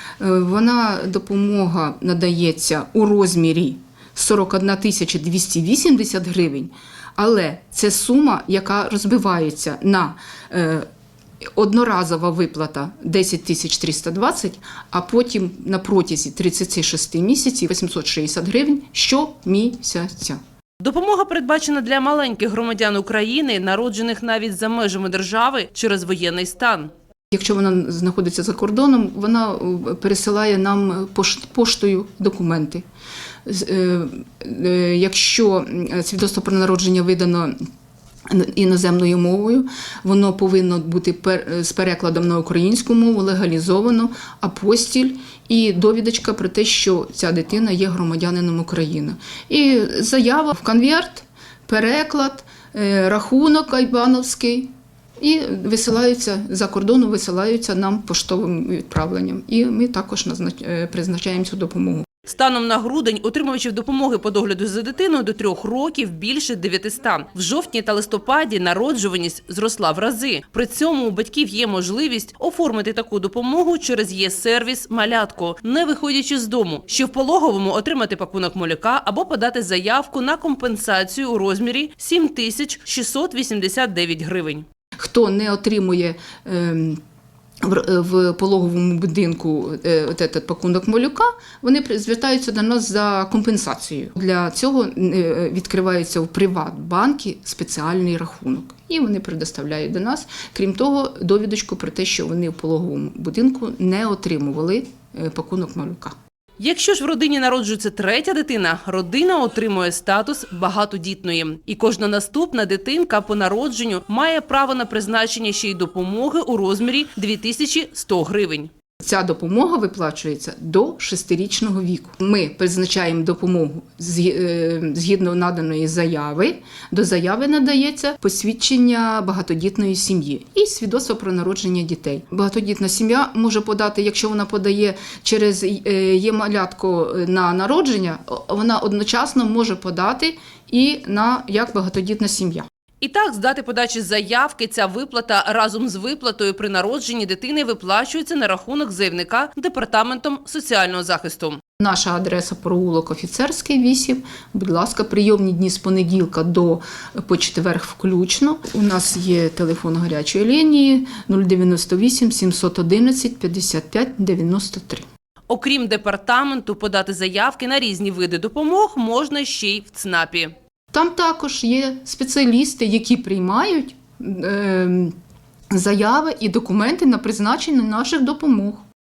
Е, Вона допомога надається у розмірі 41 тисяча 280 гривень, але це сума, яка розбивається на е, одноразова виплата 10 тисяч 320, а потім на протязі 36 місяців 860 гривень щомісяця. Допомога передбачена для маленьких громадян України, народжених навіть за межами держави через воєнний стан. Якщо вона знаходиться за кордоном, вона е, пересилає нам поштою документи. Е, е, Якщо свідоцтво про народження видано іноземною мовою, воно повинно бути з перекладом на українську мову, легалізовано, апостіль і довідочка про те, що ця дитина є громадянином України. І заява в конверт, переклад, рахунок айбановський. І висилаються за кордону, висилаються нам поштовим відправленням. І ми також е, призначаємо цю допомогу. Станом на грудень отримувачів допомоги по догляду за дитиною до трьох років більше 900. В жовтні та листопаді народжуваність зросла в рази. При цьому у батьків є можливість оформити таку допомогу через є-сервіс «Малятко», не виходячи з дому, що в пологовому отримати пакунок молока або подати заявку на компенсацію у розмірі 7689 гривень. Хто не отримує ем, в- пологовому будинку е, пакунок малюка, вони звертаються до нас за компенсацією. Для цього е, відкривається в Приватбанкі спеціальний рахунок. І вони предоставляють до нас, крім того, довідочку про те, що вони в пологовому будинку не отримували е, пакунок малюка. Якщо ж в родині народжується третя дитина, родина отримує статус багатодітної. І кожна наступна дитинка по народженню має право на призначення ще й допомоги у розмірі 2100 гривень. Ця допомога виплачується до шестирічного віку. Ми призначаємо допомогу е, згідно наданої заяви. До заяви надається посвідчення багатодітної сім'ї і свідоцтво про народження дітей. Багатодітна сім'я може подати, якщо вона подає через е, є малятко на народження, вона одночасно може подати і на як багатодітна сім'я. І так, з дати подачі заявки ця виплата разом з виплатою при народженні дитини виплачується на рахунок заявника департаментом соціального захисту. Наша адреса провулок Офіцерський 8. Будь ласка, прийомні дні з понеділка до по четверг включно. У нас є телефон гарячої лінії 098 711 55 93. Окрім департаменту, подати заявки на різні види допомог можна ще й в ЦНАПі. Там також є спеціалісти, які приймають е, заяви і документи на призначення наших допомог.